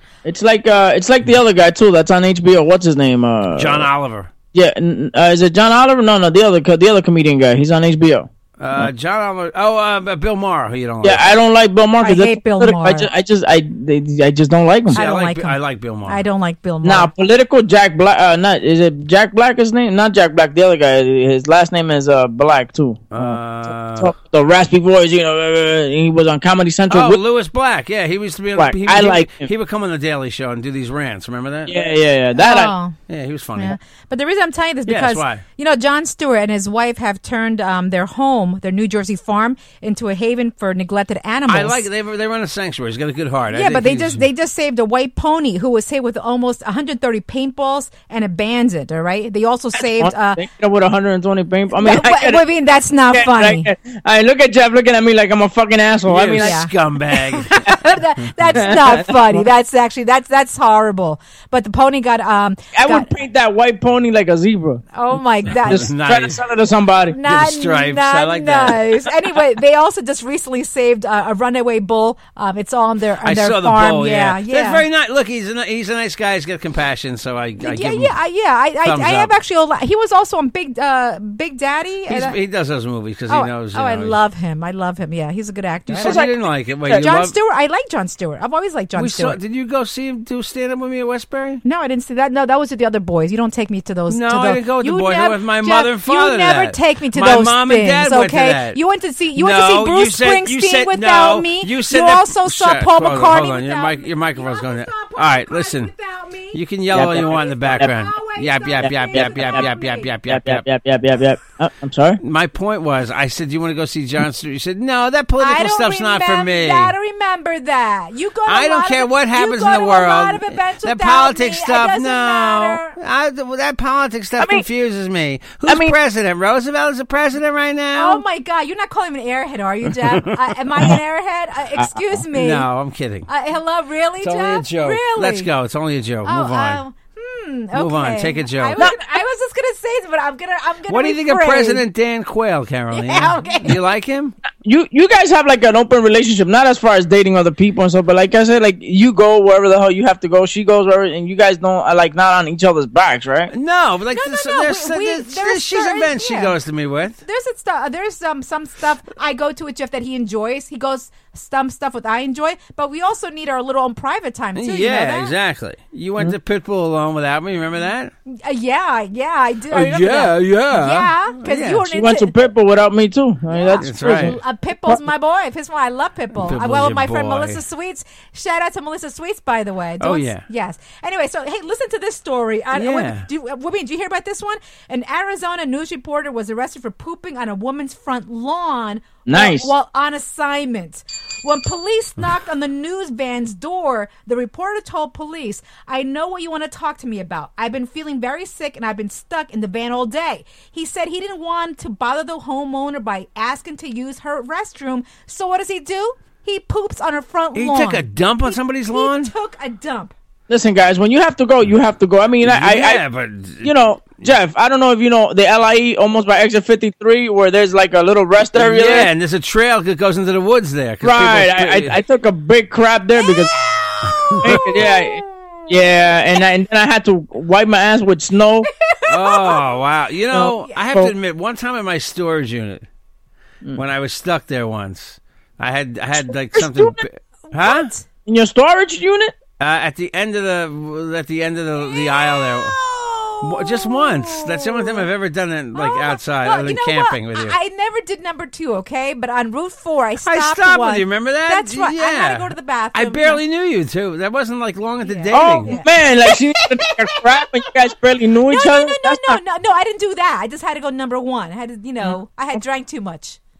It's like uh, it's like the other guy too. That's on HBO. What's his name? Uh, John Oliver. Yeah, n- uh, is it John Oliver? No, no, the other co- the other comedian guy. He's on HBO. Uh, John Oliver. Oh, uh, Bill Maher. Who you don't Yeah, like. I don't like Bill Maher. 'cause I hate that's Bill political. I Maher. just, I just, I, they, I just don't like him. See, I don't like Bi- him. I like Bill Maher. I don't like Bill Maher. Now, political Jack Black. Uh, not is it Jack Black? His name? Not Jack Black. The other guy. His last name is uh Black too. Uh, the raspy voice. You know, uh, he was on Comedy Central. oh, with- Lewis Black. Yeah, he used to be. On, Black. He, I he- like him. He would come on the Daily Show and do these rants. Remember that? yeah, yeah, yeah. That. I, Oh. Yeah, he was funny. Yeah. But the reason I'm telling you this is Yeah, that's because why. you know John Stewart and his wife have turned um, their home, their New Jersey farm, into a haven for neglected animals. I like. They they run a sanctuary. He's got a good heart. I Yeah, but think they he's- just they just saved a white pony who was hit with almost 130 paintballs and abandoned. All right, they also saved. Uh, they get up with 120 paint. I mean, that, I what, get what it. do you mean that's not I funny. get it. I look at Jeff looking at me like I'm a fucking asshole. I You mean, like, Yeah. scumbag. that, that's not funny. That's actually that's that's horrible. But the pony got um. I got, would paint that white pony like a zebra. oh my god. Just try to Nice. sell it to somebody. not, stripes. not I like that. nice. anyway, they also just recently saved uh, a runaway bull. Um, it's all on their on I their saw the farm. bull. Yeah, yeah, yeah. That's very nice. Look, he's a, ni- he's a nice guy. He's got compassion, so I, I give yeah, him. yeah, I- yeah. I, thumbs I, I have up. actually. A lot. He was also on Big uh, Big Daddy. and He's, I- he does those movies because oh, he knows. oh, you I know, he's- love him. I love him. Yeah, he's a good actor. You I said like- you didn't like it. Wait, you John love- Stewart. I like John Stewart. I've always liked John We saw. Stewart. Did you go see him do stand up with me at Westbury? No, I didn't see that. No, that was with the other boys. You don't take me to those. No, to I those- didn't go with the you boys. I nev- went with my Jeff, mother and You father to never that. take me to My those mom and things. dad okay, went to that. you went to see you No, went to see you Bruce said- you Springsteen said- without no, me. You said that- also saw Shut- Paul hold on, McCartney Hold on, your, without mic, me. your microphone's You going. also there. saw All Paul right, McCartney listen. without me. You can yell all you want in the background. Always Yap saw yap me yap yap yap without yap yap me. yap Yep, yap yep, yep. yep, yep, yep, yep. Oh, I'm sorry. My point was, I said, "Do you want to go see John Stewart?" You said, "No, that I political don't stuff's not for remember- me." I don't remember that. You go. To I a don't lot care of, what you happens go in the to world. A lot of events that without politics me. It stuff, doesn't no. matter. I, that politics stuff I mean- confuses me. Who's mean- president? Roosevelt is the president right now. Oh my God! You're not calling me an airhead, are you, Jeff? uh, am I an airhead? Uh, excuse me. No, I'm kidding. Uh, hello, really, it's Jeff? only a joke. Really? Let's go. It's only a joke. Oh, Move on. um, hmm, Move on. okay. Take a joke. I was, gonna- I was just gonna say, this, but I'm gonna. I'm gonna. what do you think of rephrase. President Dan Quayle, Caroline? Yeah, okay. Do you like him? You you guys have like an open relationship, not as far as dating other people and stuff, but like I said, like you go wherever the hell you have to go, she goes wherever, and you guys don't are like not on each other's backs, right? No, but like no, this, no. There's, We- we- there's- there's there's- she's certain- events yeah. she goes to me with. There's a stuff. There's um, some stuff I go to with Jeff that he enjoys. He goes some stuff with I enjoy, but we also need our little own private time too. you know yeah, that? exactly. You Hmm? went to Pitbull alone without me. Remember that? Uh, yeah, yeah, I do. I Oh, remember yeah, that. yeah. yeah. Because Yeah. you were She went to Pitbull without me too. I mean, that's, That's right. Uh, Pitbull's my boy. Pitbull's my, I love Pitbull. I Pitbull's went with your my friend boy. Melissa Sweets. Shout out to Melissa Sweets, by the way. Oh, Don't- yeah. Yes. Anyway, so hey, listen to this story. I, I want- Yeah. do you, uh, Whoopi, did you hear about this one? An Arizona news reporter was arrested for pooping on a woman's front lawn. Nice. While, while on assignment. When police knocked on the news van's door, the reporter told police, I know what you want to talk to me about. I've been feeling very sick and I've been stuck in the van all day. He said he didn't want to bother the homeowner by asking to use her restroom. So what does he do? He poops on her front He lawn. took a dump on somebody's He lawn. took a dump. Listen, guys, when you have to go, you have to go. I mean, I, I, yeah, I but you know, Jeff, I don't know if you know the LIE almost by exit 53 where there's like a little rest area. yeah, there. and there's a trail that goes into the woods there. 'cause right. I, people- I, I took a big crap there because. yeah. I- Yeah, and, I, and then I had to wipe my ass with snow. oh wow! You know, I have Well- Hmm. to admit, one time in my storage unit, when I was stuck there once, I had I had like something, bi- huh? In your storage unit? Uh, at the end of the at the end of the, the aisle there. Wa- Just once. That's the only time I've ever done it, like Oh, outside, well, other than you know camping what? with you. I, I never did number two, okay? But on Route Four, I stopped. stopped once. with you. Remember that? That's right. I had to go to the bathroom. I barely knew you too. That wasn't like long at the dating. Oh man, like she used to take a crap and you guys barely knew No, each no, other. no, no, That's no, not- no, no. I didn't do that. I just had to go number one. I had to, you know, I had drank too much.